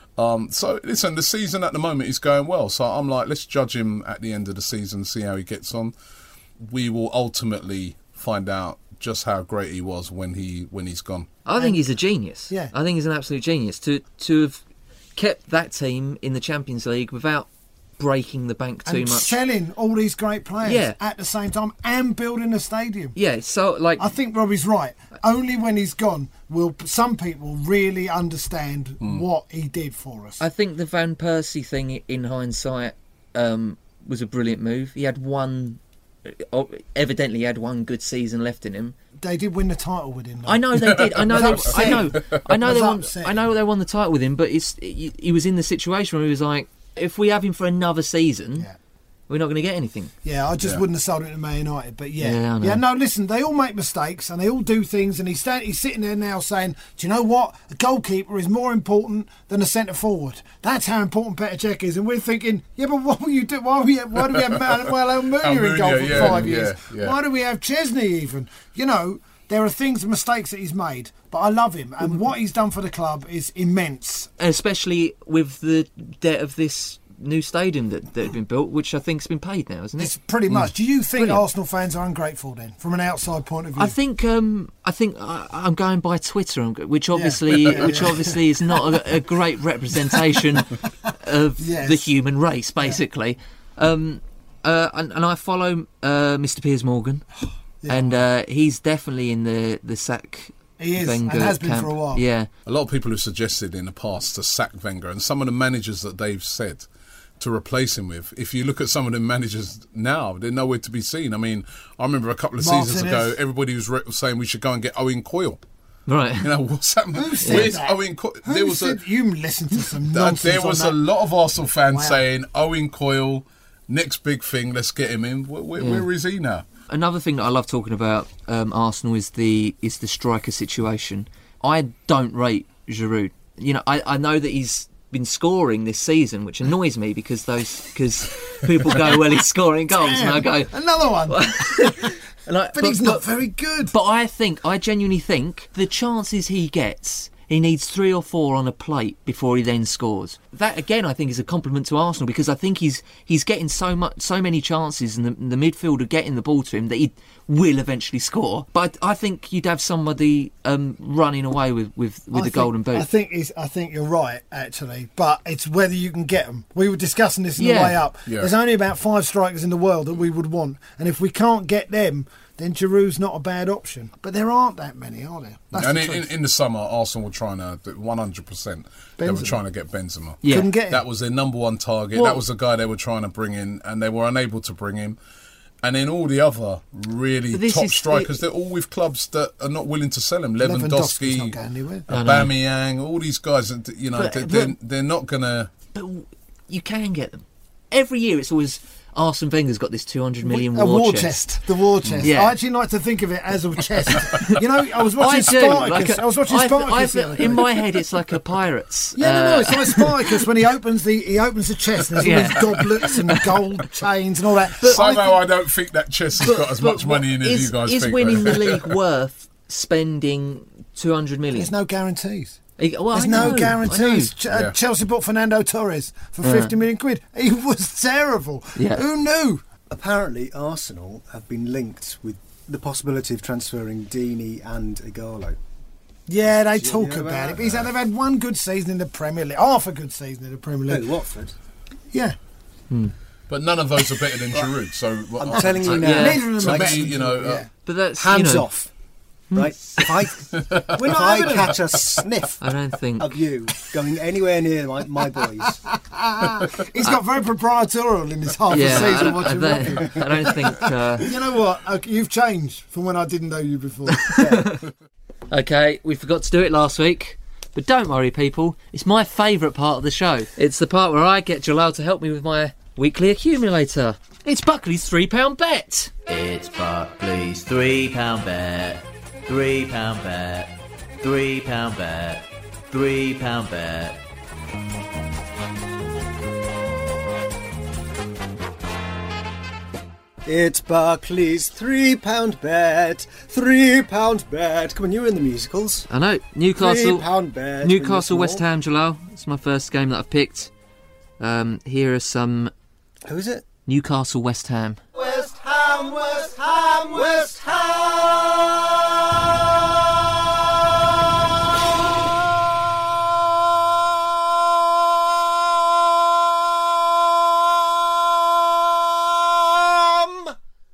Um, so listen, the season at the moment is going well. So I'm like, let's judge him at the end of the season, see how he gets on. We will ultimately find out just how great he was when he when he's gone. I think he's a genius. Yeah. I think he's an absolute genius to to have kept that team in the Champions League without breaking the bank too and much. selling all these great players Yeah. at the same time and building a stadium. yeah, so like I think Robbie's right. Only when he's gone will p- some people really understand what he did for us. I think the Van Persie thing in hindsight um, was a brilliant move. He had one oh, evidently he had one good season left in him. they did win the title with him. though. I know they did. I know. Was they, upset. I know. I know they Was won. upset. I know they won the title with him, but it's he, he was in the situation where he was like, if we have him for another season, Yeah. we're not going to get anything. Yeah, I just Yeah. wouldn't have sold it to Man United, but yeah, Yeah, I know. yeah. No, listen, they all make mistakes and they all do things, and he's sta- he's sitting there now saying, "Do you know what? A goalkeeper is more important than a centre forward. That's how important Petr Cech is." And we're thinking, "Yeah, but what will you do? Why, we have, why do we have Mal- well, Almunia in goal Almunia, for yeah, five yeah, years? yeah. Why do we have Chesney even? You know." There are things, mistakes that he's made, but I love him, and what he's done for the club is immense. especially with the debt of this new stadium that, that had been built, which I think's been paid now, isn't it? It's pretty much. Do you think Mm. Brilliant. Arsenal fans are ungrateful then, from an outside point of view? I think um, I think I, I'm going by Twitter, I'm go- which obviously which obviously is not a, a great representation of Yes. the human race, basically. Um, uh, and, and I follow uh, Mr. Piers Morgan, and uh, he's definitely in the the sack. He is, Wenger and has been camp. for a while. Yeah, A lot of people have suggested in the past to sack Wenger, and some of the managers that they've said to replace him with. If you look at some of the managers now, they're nowhere to be seen. I mean, I remember a couple of seasons Martinez. ago, everybody was re- saying we should go and get Owen Coyle. right. You know what's happened? Who said Where's that? Owen Coyle? Who There was a said, you listen to some that nonsense. there was on a that. lot of Arsenal fans Wow. saying Owen Coyle, next big thing, let's get him in. Where, where, Mm. where is he now? Another thing that I love talking about um, Arsenal is the is the striker situation. I don't rate Giroud. You know, I, I know that he's been scoring this season, which annoys me because those because people go well he's scoring goals, and I go, Another one, but, and I- he's not very good. But I think I genuinely think the chances he gets. He needs three or four on a plate before he then scores. That again, I think, is a compliment to Arsenal because I think he's he's getting so much, so many chances, and the, the midfield are getting the ball to him that he will eventually score. But I, I think you'd have somebody um, running away with with, with I the think- golden boot. I think is I think you're right actually, but it's whether you can get them. We were discussing this on the Yeah. way up. Yeah. There's only about five strikers in the world that we would want, and if we can't get them, then Giroud's not a bad option. But there aren't that many, are there? That's and the in, in, truth. in the summer, Arsenal were trying to 100%. They were Benzema. trying to get Benzema. Yeah. Couldn't get him. That was their number one target. Well- that was the guy they were trying to bring in, and they were unable to bring him. And then all the other really But this top is- strikers, they're all with clubs that are not willing to sell him. Lewandowski's not Lewandowski, going anywhere. Aubameyang, all these guys. and, You know, But- they're, but- they're, they're not going to. but w- you can get them every year. It's always Arsene Wenger's got this two hundred million a war, war chest. chest. The war chest. Yeah. I actually like to think of it as a chest. you know, I was watching I do. Spartacus. like a- I was watching I- I- Spartacus. the other in day. my head, it's like a pirate's. Yeah, no, no, uh, it's like Spartacus when he opens the he opens the chest and there's all Yeah. these goblets and gold chains and all that. Somehow I, don't think that chess has got as But much what- money in is, as you guys is think. winning mate. the league worth spending 200 million? there's no guarantees. Eh, well, I There's no know, I guarantees. know. Ch- uh, Yeah. Chelsea bought Fernando Torres for 50 million quid. He was terrible. Yeah. Who knew? Apparently, Arsenal have been linked with the possibility of transferring Deeney and Igalo. Yeah, they talk yeah, about well, it. But he's had, they've had one good season in the Premier League, half a good season in the Premier No, League. Watford. Yeah. But none of those are better than Giroud. So uh, what- I'm telling you so- now. Uh, Yeah. Neither of To them are me, good. you know, uh, Yeah. But that's you Hands know, off. Right? If I, if I catch a sniff I don't think. of you going anywhere near my, my boys, He's got very proprietorial in his half yeah, a I season don't, I watching don't- rugby. I don't think. Uh, You know what? Okay, you've changed from when I didn't know you before. okay, we forgot to do it last week. But don't worry, people. It's my favourite part of the show. It's the part where I get Jalal to help me with my weekly accumulator. It's Buckley's £3 bet. It's Buckley's three pound bet, three pound bet, three pound bet, three pound bet. it's Barclays three pound bet, three pound bet. Come on, you were in the musicals. I know. Newcastle. Three pound bet. when you were Newcastle small. West Ham Jalal. It's my first game that I've picked. Um, here are some Who is it? Newcastle West Ham.